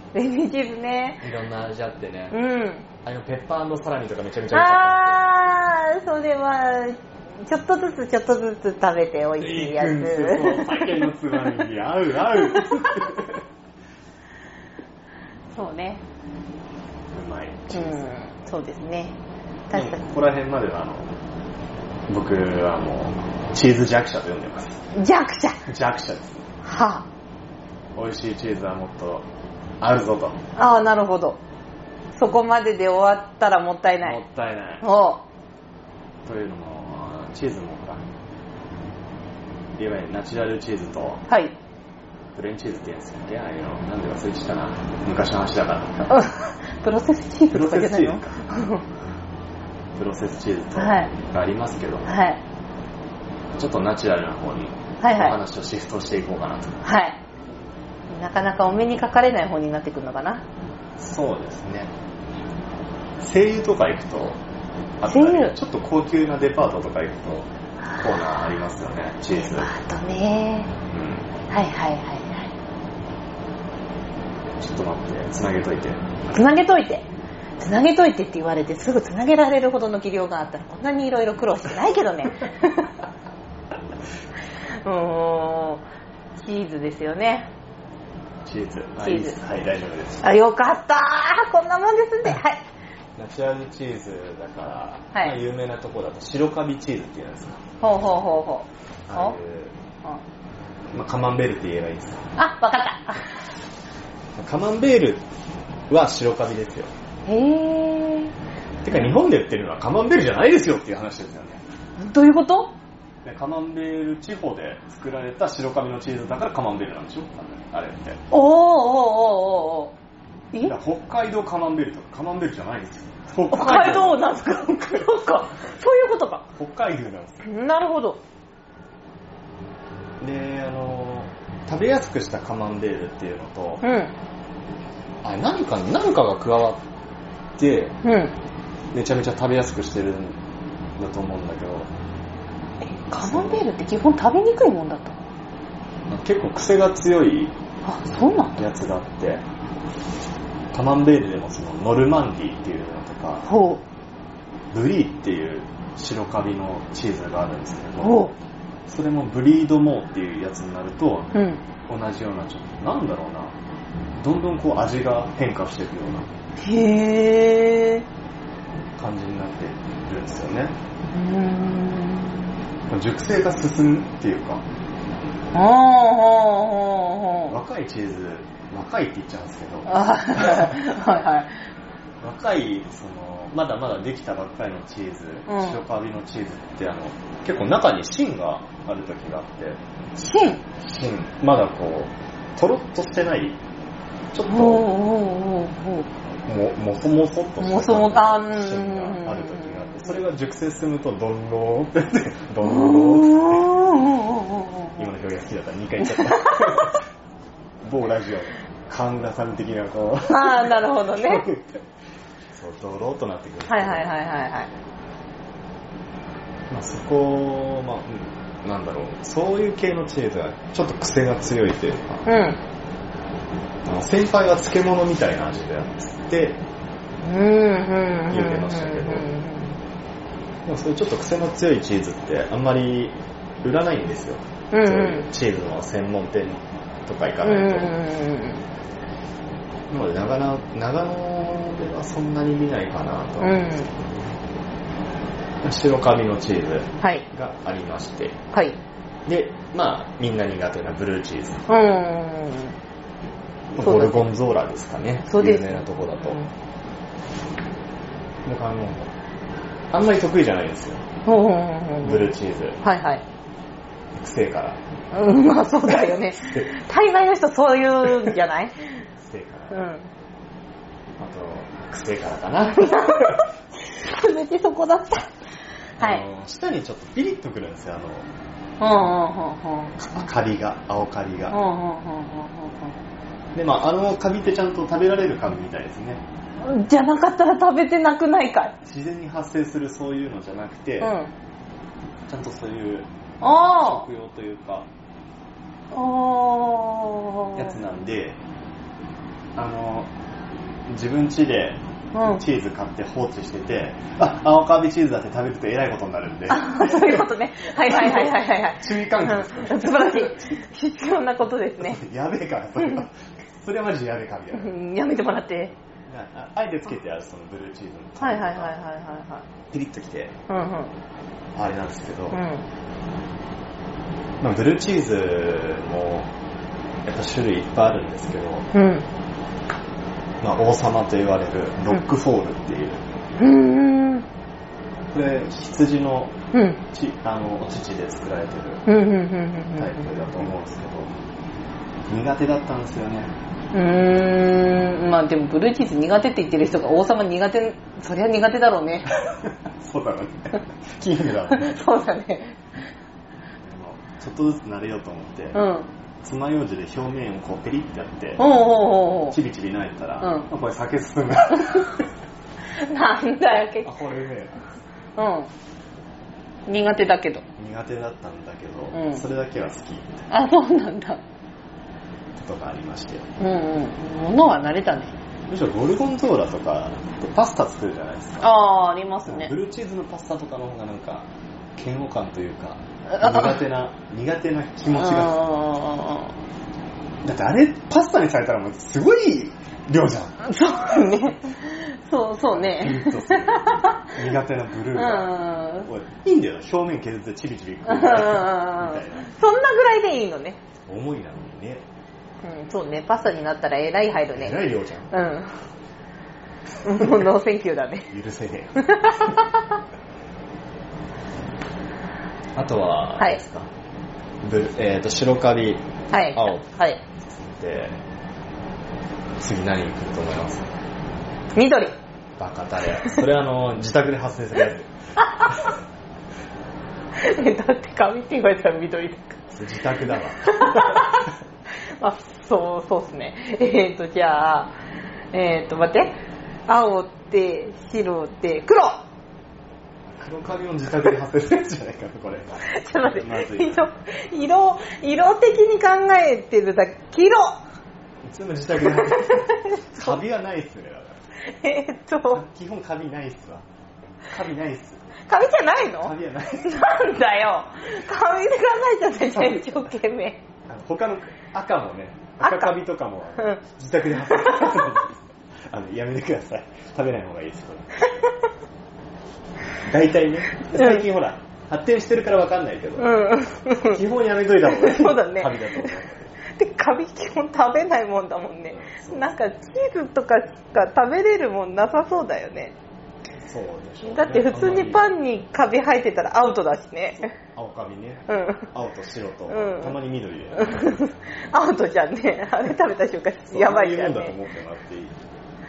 ベビーチーズね。いろんな味あってねう。ん。あの、ペッパーサラミとかめちゃめちゃ美味しかっあー、それは、ちょっとずつちょっとずつ食べてた。美味しいやいんですよそう酒のつまみつ。に合う合 う。そうね。うまい。うん、そうですね。でも確かに。ここら辺まではあの、僕はもう、チーズ弱者と呼んでます。弱者弱者です。は美味しいチーズはもっとあるぞと。もあ、あーなるほど。そこまでで終わったらもったいない。ったいない。おうというのも、チーズもほら、いわゆるナチュラルチーズとはい。フレンチチーズって言うんですよね。いや、あのなんで忘れちゃったな。昔の話だから。うんプロセスチーズとかじゃないのプロセスチプロセスチーズとはいがありますけど、はい。ちょっとナチュラルな方にはいおはい。話をシフトしていこうかなと。はい。なかなかお目にかかれない方になってくるのかな。そうですね。声優とか行くと、あと声優ちょっと高級なデパートとか行くと、コーナーありますよね、チーズ。あとね、うん。はいはいはいちょっと待って、つなげといて。はい。つなげといて。つなげといてって言われてすぐつなげられるほどの技量があったらこんなにいろいろ苦労してないけ どね。うーん、チーズですよね。チーズ。あチーズいいですはい、大丈夫です。あ、よかったーこんなもんですんで。はい。ナチュラルチーズだから、はいまあ有名なとこだと白カビチーズっていうんですか。ほうほうほうほう。ああほいううんまあ、カマンベールって言えばいいです。あ、わかった。カマンベールは白カビですよ。へえ。てか日本で売ってるのはカマンベールじゃないですよっていう話ですよね。どういうことでカマンベール地方で作られた白髪のチーズだからカマンベールなんでしょあれって。おーおーおーおーおーだから北海道カマンベールとかカマンベールじゃないですよ。北北海道なんですかそっか、そういうことか。北海道なんですよ。なるほど。で、あのー、食べやすくしたカマンベールっていうのとう、ん、あれ何か、何かが加わって、うん。めちゃめちゃ食べやすくしてるんだと思うんだけど、え、カマンベールって基本食べにくいもんだった結構癖が強いあ、そうなんだ。やつがあって、カマンベールでもそのノルマンディっていうのとか、ほブリーっていう白カビのチーズがあるんですけう。ど、ほそれもブリードモーっていうやつになると、う。うん。同じような、ちょっと、なんだろうな、どんどんこう味が変化していくようなへえ。感じになっているんですよね。うーん。熟成が進むっていうか、ほうほうほうほう。若いチーズ、若いって言っちゃうんですけど、あはいはい。若い、その、まだまだできたばっかりのチーズ、うん白カビのチーズって、あの、結構中に芯がある時があって、芯芯、まだこう、とろっとしてない、ちょっと、ほうも、ほうほうほもそもそっとしたもそもかうん芯がある時があって、それが熟成すると、どんろーって、どんろーって、う。今の表現好きだったら2回言っちゃ った。某ラジオ、神田さん的なこう、ああ、なるほどね。 そう、ドローっとなってくる。はいはいはいはいはい。まあ、そこ、まあ、うんなんだろう、そういう系のチーズはちょっと癖が強いというか、うん。あの先輩は漬物みたいな味であって、うんうんうん言ってましたけどでもそういうちょっと癖の強いチーズってあんまり売らないんですよ。うんうんそういうチーズの専門店とか行かうんうんなういと。んなので長野、長野ではそんなに見ないかなとうん思ううんんですけど。白髪のチーズはいがありまして、はいで、まあみんな苦手なブルーチーズ。うんゴルゴンゾーラですかね。そうです有名なとこだと。僕あの、あんまり得意じゃないんですよ。ほうほうほうほうブルーチーズ。はいはい。癖から。うん、まあそうだよね。大概の人そういうんじゃない癖かうら。あん。と、癖からか な。全てそこだった。はあい。の舌にちょっとピリッとくるんですよ、あの、うんうんうんうん。カビが、青カビうんうが。んで、まああのカビってちゃんと食べられるカビみたいですね。うんうん。じゃなかったら食べてなくないかい。自然に発生するそういうのじゃなくて、うん。ちゃんとそういうあ食用というか、あ。ああ。やつなんで、あの、自分家でうん。チーズ買って放置してて、あ、青カビチーズだって食べるとえらいことになるんで、あそういうことね。はいはいはいは いはいはい。注意喚起ですからうん素晴らしい。必要なことですね。 やべえから、それは。それはマジやべえかみたいな。うんやめてもらって。ああえてつけてあるそのブルーチーズの。はいはいはいはいはピリッときて、いはい。あれなんですけど、うんうん。うん。まあブルーチーズも、やっぱ種類いっぱいあるんですけど、うん。まあ王様と言われるロックフォールっていう、うん。うん。これ羊のうん。ちあのお乳で作られてるうん。うん。うん。タイプだと思うんですけど、苦手だったんですよ ね。うん。まあでもブルーチーズ苦手って言ってる人が王様苦手、そりゃ苦手だろう ね。そう だろうね。キングだもんね。そうだね。ちょっとずつ慣れようと思って、うん。爪楊枝で表面をこうペリッてやって、おうおうおうおチビチビ泣いたら、うんあこれ酒進 むな。う。なんだよ、結あ構。これうめえうん。苦手だけど。な苦手だったんだけど、うんそれだけは好きってあ、そうなんだ。ことがありまして。うんうん。物は慣れたね。むしろゴルゴンゾーラとかってパスタ作るじゃないですか。ああー、ありますねブ。ルーチーズのパスタとかの方がなんか、嫌悪感というか、あ苦手な、苦手な気持ちがが。だってあれ、パスタにされたらもうすごい量じゃん。そうね。そう、そうね。そうそう苦手なブうルん。ーうんが。おいいいんだよ、表面削ってチビチビ食うそみんたいなな。ぐらいでいいのね。重いなのにね。うん、そうね。パスタになったらえらい入るえね。らい量じゃん。うん。もうノーセンキューだ ね。許せねえよ。あとは、はい。ブルえーと、白カビはい。青はい。で、次何来ると思います緑。 バカタレ。それあの、自宅で発生するやえだって髪って言われたら緑だから。つ。自宅だわ。 まあ、そう、そうっすね。えーと、じゃあ、えーと、待って。青って、白って、黒 黒カビも自宅で発生するんじゃないかと、これ。ちょっとま待ずっいて、色、色、色的に考えてるだけ、黄色いつも自宅で発生する。カビはないっすね、だかえーっらと、基本カビないっすわ。カビないっす。紙じゃないのカビはないっす。なんだよ紙で考えちゃってね、一生懸命。あの他の赤もね、赤赤カビとかもうん自宅で発生するやつなんです。 あの、やめてください。食べない方がいいです、これ。 大体ね、最近ほら、発展してるからわかんないけど、うん。 基本やめといた方がいい。そうだねカビだと思う。で、紙基本食べないもんだもんね。なんか、チーズとかしか食べれるもんなさそうだよね。そうでしょうね。だって普通にパン。ンにカビ生えてたらアウトだしね。青カビね。うん。 青と白と、うんたまに緑で。アウトじゃんね。あれ食べた瞬間、 やばいじゃんそういうもんだと思ね。ってもらっていい。